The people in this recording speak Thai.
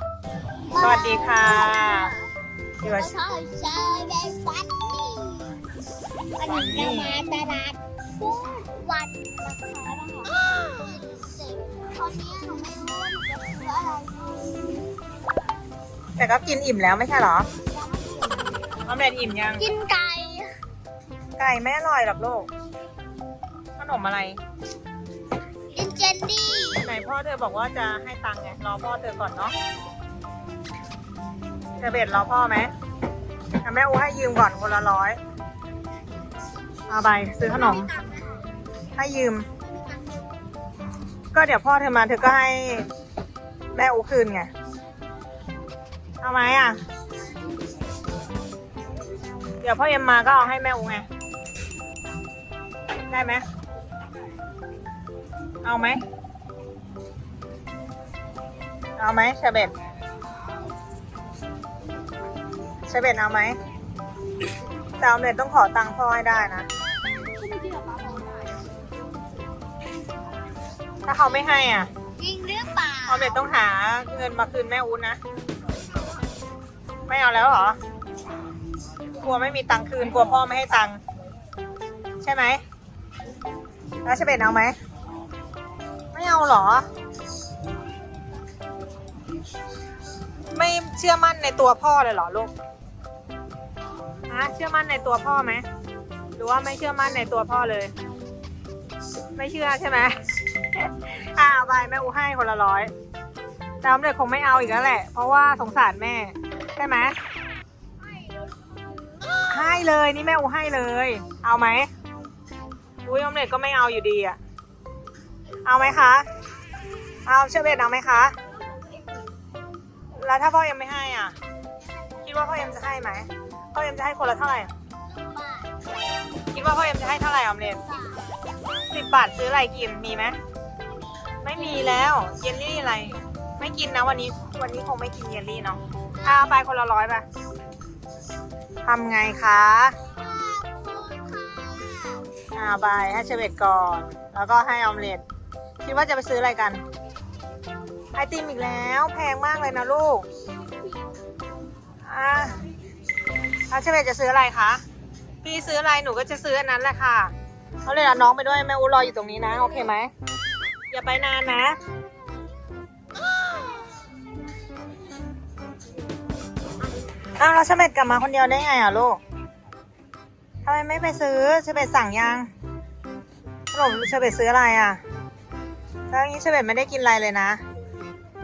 สวัสดีค่ะอยู่กับพ่อเจอแบบฟันนี่วันนี้เรามาตลาดฟูดวันนะคะนะคะตอนนี้หนูไม่รู้ว่าหนูจะซื้ออะไรดีแต่ก็กินอิ่มแล้วไม่ใช่เหรอออมเล็ตอิ่มยัง กินไก่ ไก่ไม่อร่อยหรอกลูก ขนมอะไรกิน เจนดี้ไหนพ่อเธอบอกว่าจะให้ตังค์ไงรอพ่อเธอก่อนเนาะเธอเบ็ดรอพ่อไหมอะแม่อูให้ยืมก่อนคนละร้อยเอาไปซื้อขนม ให้ยืม ก็เดี๋ยวพ่อเธอมาเธอก็ให้ แม่อูคืนไง เอาไหมอะ เดี๋ยวพ่อเอ็มมาก็เอาให้แม่อูไง ได้ไหม เอาไหม เอาไหมเชอร์เบตเชอร์เบตเอาไหมแต่เอาเน็ตต้องขอตังค์พ่อให้ได้นะ ถ้าเขาไม่ให้อะ จริงหรือเปล่าออมเล็ตต้องหาเงินมาคืนแม่อูนนะ ไม่เอาแล้วเหรอ กลัวไม่มีตังค์คืน กลัวพ่อไม่ให้ตังค์ใช่ไหมแล้วเชเบตเอาไหม ไม่เอาเหรอ ไม่เชื่อมั่นในตัวพ่อเลยเหรอลูกฮะเชื่อมั่นในตัวพ่อไหมหรือว่าไม่เชื่อมั่นในตัวพ่อเลย ไม่เชื่อใช่ไหมอ่าเอาไปแม่อูให้คนละร้อยแต่ออมเล็ตคงไม่เอาอีกแล้วแหละ เพราะว่าสงสารแม่ ใช่ไหมให้เลยนี่แม่อูให้เลย เอาไหมอุ้ยออมเล็ตก็ไม่เอาอยู่ดีอะ เอาไหมคะ เอาเชอร์เบตเอาไหมคะ แล้วถ้าพ่อเอ็มไม่ให้อะ คิดว่าพ่อเอ็มจะให้ไหม พ่อเอ็มจะให้คนละเท่าไหร่ คิดว่าพ่อเอ็มจะให้เท่าไหร่ออมเล็ตสิบบาทซื้ออะไรกินมีไหม ไม่มีแล้วเยลลี่อะไร ไม่กินนะวันนี้ วันนี้คงไม่กินเยลลี่เนาะเอาไปคนละร้อยไปทำไงคะอ่าไปให้เชเวตก่อน แล้วก็ให้ออมเล็ต คิดว่าจะไปซื้ออะไรกัน ไอติมอีกแล้วแพงมากเลยนะลูก อ่าแล้วเชเวจะซื้ออะไรคะ พี่ซื้ออะไรหนูก็จะซื้ออันนั้นแหละค่ะเอาเลยเอาน้องไปด้วยแม่อูรออยู่ตรงนี้นะ โอเคไหม อย่าไปนานนะ อ้าวเราเชเบตกลับมาคนเดียวได้ไงอะลูกทำไมไม่ไปซื้อเชเบตสั่งยังขนมเชเบตซื้ออะไรอะ แล้วอย่างนี้เชเบตไม่ได้กินอะไรเลยนะ